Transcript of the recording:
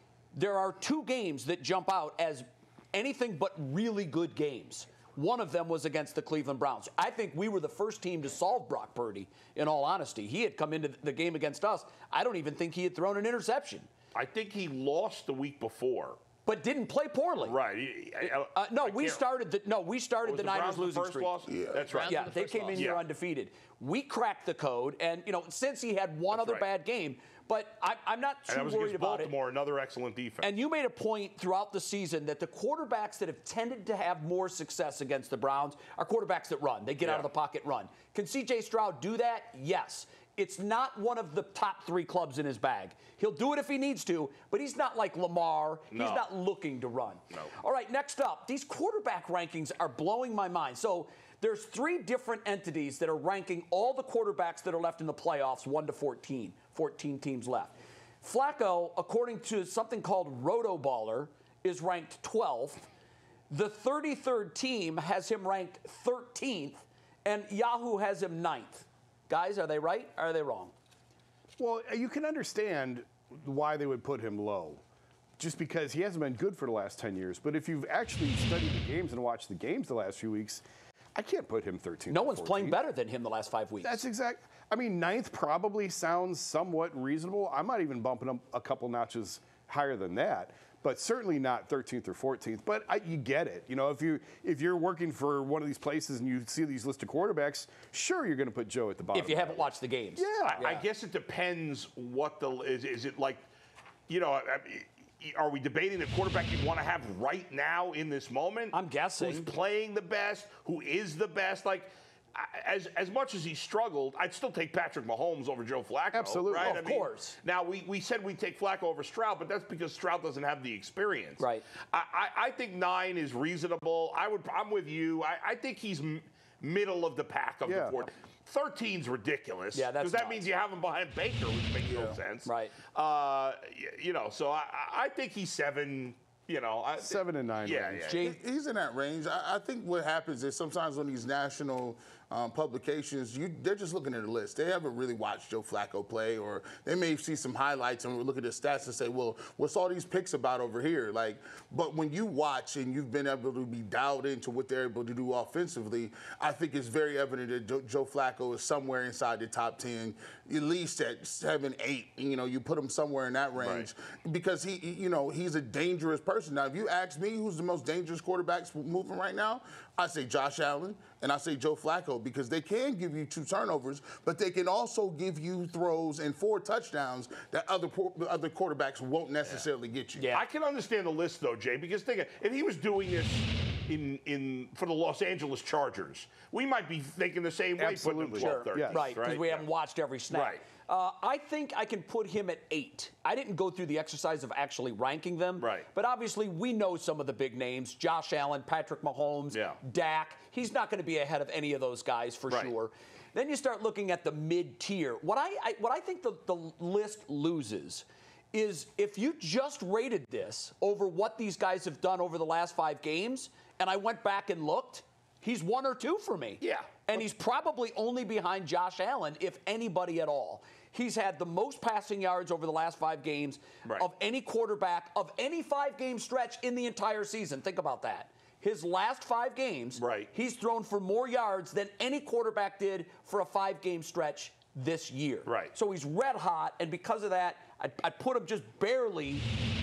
there are two games that jump out as anything but really good games. One of them was against the Cleveland Browns. I think we were the first team to solve Brock Purdy, in all honesty. He had come into the game against us. I don't even think he had thrown an interception, I think he lost the week before. But didn't play poorly. Right. He- I- I- Uh, no, I we started the no, we started the, the Browns Niners the losing first streak. loss? Yeah. That's right. Yeah, the they came loss. in here Yeah. undefeated. We cracked the code, and you know, since he had one That's other right. bad game, but I, I'm not And that too was worried against about it. Baltimore, another excellent defense. And you made a point throughout the season that the quarterbacks that have tended to have more success against the Browns are quarterbacks that run. They get out of the pocket, run. Can CJ Stroud do that? Yes. It's not one of the top three clubs in his bag. He'll do it if he needs to, but he's not like Lamar. He's not looking to run. No. All right, next up, these quarterback rankings are blowing my mind. So there's three different entities that are ranking all the quarterbacks that are left in the playoffs, 1 to 14. 14 teams left. Flacco, according to something called Rotoballer, is ranked 12th. The 33rd team has him ranked 13th, and Yahoo has him 9th. Guys, are they right? Or are they wrong? Well, you can understand why they would put him low, just because he hasn't been good for the last 10 years. But if you've actually studied the games and watched the games the last few weeks, I can't put him 13. No one's playing better than him the last five weeks. That's exact. I mean, ninth probably sounds somewhat reasonable. I might even bump him a couple notches higher than that, but certainly not 13th or 14th. But I, you get it. You know, if you if you're working for one of these places and you see these listed quarterbacks, sure you're going to put Joe at the bottom. if you haven't watched the games. Yeah. I, I guess it depends what the is. Is it like, you know, I- I- are we debating the quarterback you want to have right now in this moment? I'm guessing. who's playing the best, who is the best. Like, I- as as much as he struggled, I'd still take Patrick Mahomes over Joe Flacco. Absolutely. right? Of I mean, course. Now we, we said we'd take Flacco over Stroud, but that's because Stroud doesn't have the experience. Right. I, I, I think nine is reasonable. I would. I'm with you. I, I think he's m- middle of the pack of Yeah. the four. 13's ridiculous. Yeah, that's because that nuts. means you have him behind Baker, which makes no sense. Right. Uh, you know, so I, I I think he's seven. You know, I, Seven and nine Yeah, range. yeah. He- He's in that range. I, I think what happens is sometimes when these national um, publications, you they're just looking at a list. They haven't really watched Joe Flacco play, or they may see some highlights and look at his stats and say, "Well, what's all these picks about over here?" Like, but when you watch and you've been able to be dialed into what they're able to do offensively, I think it's very evident that Joe, Joe Flacco is somewhere inside the top ten, at least at seven, eight. You know, you put him somewhere in that range because he, he- you know, he's a dangerous person. Now, if you ask me who's the most dangerous quarterbacks moving right now, I say Josh Allen and I say Joe Flacco because they can give you two turnovers, but they can also give you throws and four touchdowns that other other quarterbacks won't necessarily get you. Yeah. I can understand the list though, Jay, because think of, if he was doing this in in for the Los Angeles Chargers, we might be thinking the same way, Absolutely. putting him 12, Sure. 13, Yes. Right, because we Yeah. haven't watched every snap. Right. Uh, I think I can put him at eight. I didn't go through the exercise of actually ranking them. Right. But obviously, we know some of the big names Josh Allen, Patrick Mahomes, Yeah. Dak. He's not going to be ahead of any of those guys for Right. sure. Then you start looking at the mid tier. What I, I what I think the, the list loses is if you just rated this over what these guys have done over the last five games, and I went back and looked, he's one or two for me. Yeah. And he's probably only behind Josh Allen, if anybody at all. He's had the most passing yards over the last five games Right. of any quarterback of any five game stretch in the entire season. Think about that. His last five games, Right. he's thrown for more yards than any quarterback did for a five game stretch this year. Right. So he's red hot, and because of that, I'd, I'd put him just barely